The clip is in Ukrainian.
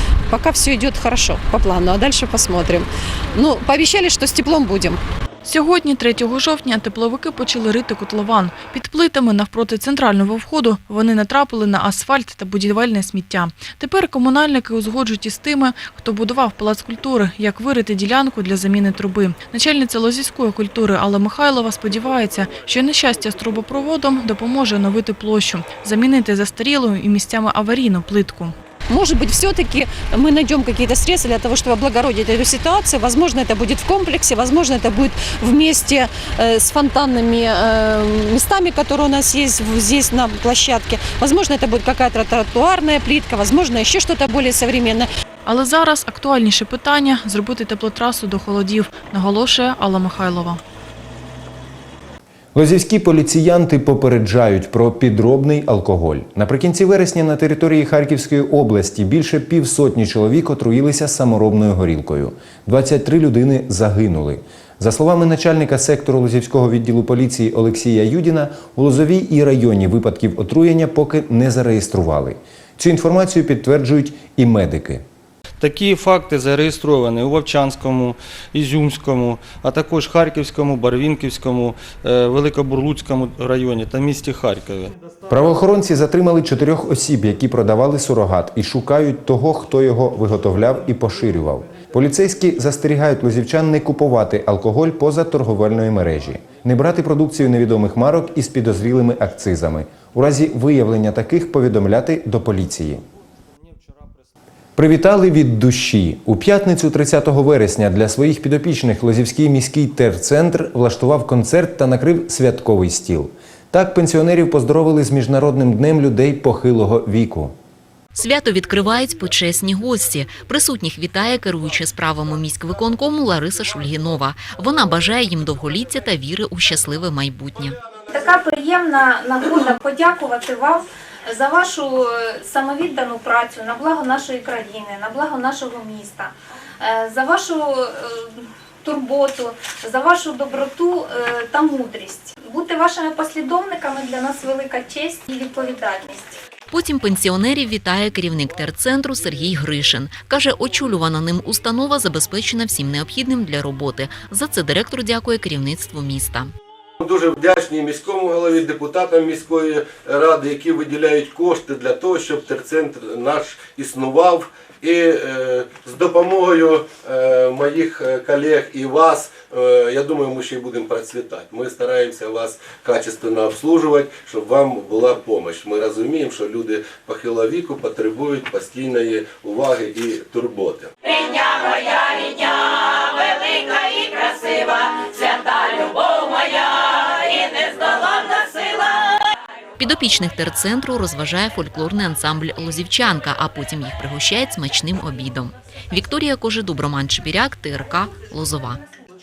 пока все идет хорошо по плану, а дальше посмотрим. Ну, пообещали, что с теплом будем. Сьогодні, 3 жовтня, тепловики почали рити котлован. Під плитами навпроти центрального входу вони натрапили на асфальт та будівельне сміття. Тепер комунальники узгоджують із тими, хто будував палац культури, як вирити ділянку для заміни труби. Начальниця Лозівської культури Алла Михайлова сподівається, що нещастя з трубопроводом допоможе оновити площу, замінити застарілу і місцями аварійну плитку. Может быть, все-таки мы найдем какие-то средства для того, чтобы облагородить эту ситуацию. Возможно, это будет в комплексе, возможно, это будет вместе э, с фонтанными э, местами, которые у нас есть здесь на площадке. Возможно, это будет какая-то тротуарная плитка, возможно, еще что-то более современное. Але зараз актуальніше питання зробити теплотрасу до холодів, наголошує Алла Михайлова. Лозівські поліціянти попереджають про підробний алкоголь. Наприкінці вересня на території Харківської області більше півсотні чоловік отруїлися саморобною горілкою. 23 людини загинули. За словами начальника сектору Лозівського відділу поліції Олексія Юдіна, у Лозовій і районі випадків отруєння поки не зареєстрували. Цю інформацію підтверджують і медики. Такі факти зареєстровані у Вовчанському, Ізюмському, а також Харківському, Барвінківському, е, Великобурлуцькому районі та місті Харкові. Правоохоронці затримали чотирьох осіб, які продавали сурогат, і шукають того, хто його виготовляв і поширював. Поліцейські застерігають лозівчан не купувати алкоголь поза торговельної мережі, не брати продукцію невідомих марок із підозрілими акцизами. У разі виявлення таких повідомляти до поліції. Привітали від душі. У п'ятницю 30 вересня для своїх підопічних Лозівський міський терцентр влаштував концерт та накрив святковий стіл. Так пенсіонерів поздоровили з Міжнародним днем людей похилого віку. Свято відкривають почесні гості. Присутніх вітає керуюча справами міськвиконкому Лариса Шульгінова. Вона бажає їм довголіття та віри у щасливе майбутнє. Така приємна нагода подякувати вам за вашу е, самовіддану працю на благо нашої країни, на благо нашого міста, е, за вашу е, турботу, за вашу доброту та мудрість. Бути вашими послідовниками для нас велика честь і відповідальність. Потім пенсіонерів вітає керівник терцентру Сергій Гришин. Каже, очолювана ним установа забезпечена всім необхідним для роботи. За це директор дякує керівництву міста. Дуже вдячні міському голові, депутатам міської ради, які виділяють кошти для того, щоб терцентр наш існував. І е, з допомогою е, моїх е, колег і вас, я думаю, ми ще й будемо процвітати. Ми стараємося вас качественно обслужувати, щоб вам була допомога. Ми розуміємо, що люди похилого потребують постійної уваги і турботи. Підопічних терцентру розважає фольклорний ансамбль Лозівчанка, а потім їх пригощають смачним обідом. Вікторія Кожедуб, Роман Чебіряк, ТРК Лозова.